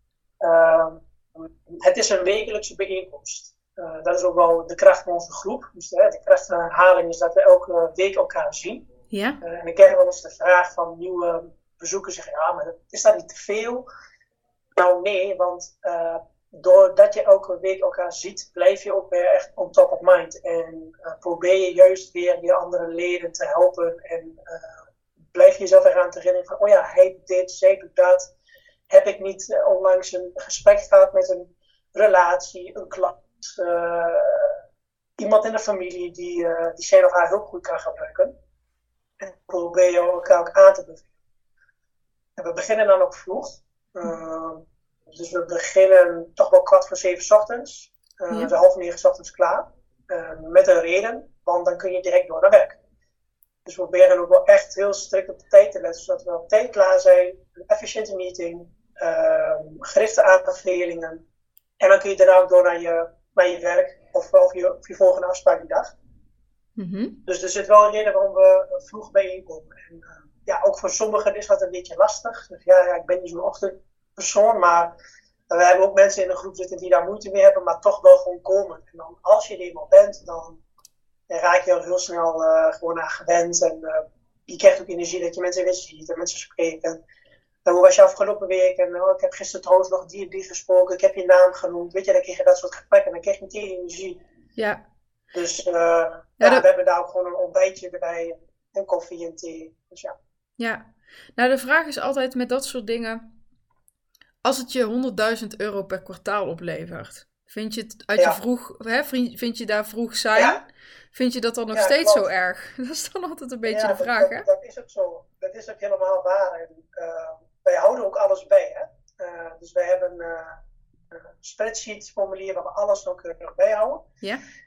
het is een wekelijkse bijeenkomst. dat is ook wel de kracht van onze groep. Dus de kracht van herhaling is dat we elke week elkaar zien. Ja. en ik krijg wel eens de vraag van nieuwe bezoekers zeggen, ja, maar is dat niet te veel? Nou nee, want uh, doordat je elke week elkaar ziet, blijf je ook weer echt on top of mind. En uh, probeer je juist weer je andere leden te helpen. En blijf je jezelf eraan te herinneren van, oh ja, hij doet dit, zij doet dat. Heb ik niet onlangs een gesprek gehad met een relatie, een klant, iemand in de familie die, die zijn of haar hulp goed kan gebruiken. En probeer je elkaar ook aan te bevelen. En we beginnen dan ook vroeg. Uh, dus we beginnen toch wel kwart voor zeven ochtends. Uh, ja. De half negen ochtends klaar. Uh, met een reden, want dan kun je direct door naar werk. Dus we proberen ook wel echt heel strikt op de tijd te letten, zodat we op tijd klaar zijn. Een efficiënte meeting, ehm, gerichte aanbevelingen. En dan kun je daarna ook door naar je, naar je werk of, of, je, of je volgende afspraak die dag. Mm-hmm. Dus er zit wel een reden waarom we vroeg bijeenkomen. En, ja, ook voor sommigen is dat een beetje lastig. Dus ja, ja ik ben niet zo'n ochtendpersoon, maar we hebben ook mensen in de groep zitten die daar moeite mee hebben, maar toch wel gewoon komen. En dan, als je er eenmaal bent, dan raak je er heel snel uh, gewoon aan gewend. En uh, je krijgt ook energie dat je mensen weer ziet en mensen spreken. En hoe was je afgelopen week? En oh, ik heb gisteren trouwens nog die en die gesproken. Ik heb je naam genoemd. Weet je, dan kreeg je dat soort gesprekken. En dan krijg je meteen energie. Ja. Dus uh, ja, ja dat... we hebben daar ook gewoon een ontbijtje erbij. En koffie en thee. Dus ja. Ja, nou de vraag is altijd met dat soort dingen. als het je 100.000 euro per kwartaal oplevert, vind je het uit je vroeg, hè, vind je daar vroeg zijn? Vind je dat dan nog steeds zo erg? Dat is dan altijd een beetje de vraag, dat, hè? Dat is ook zo. Dat is ook helemaal waar. En, uh, wij houden ook alles bij, hè? Uh, dus wij hebben uh, een spreadsheet formulier waar we alles nog keurig bijhouden. Ja.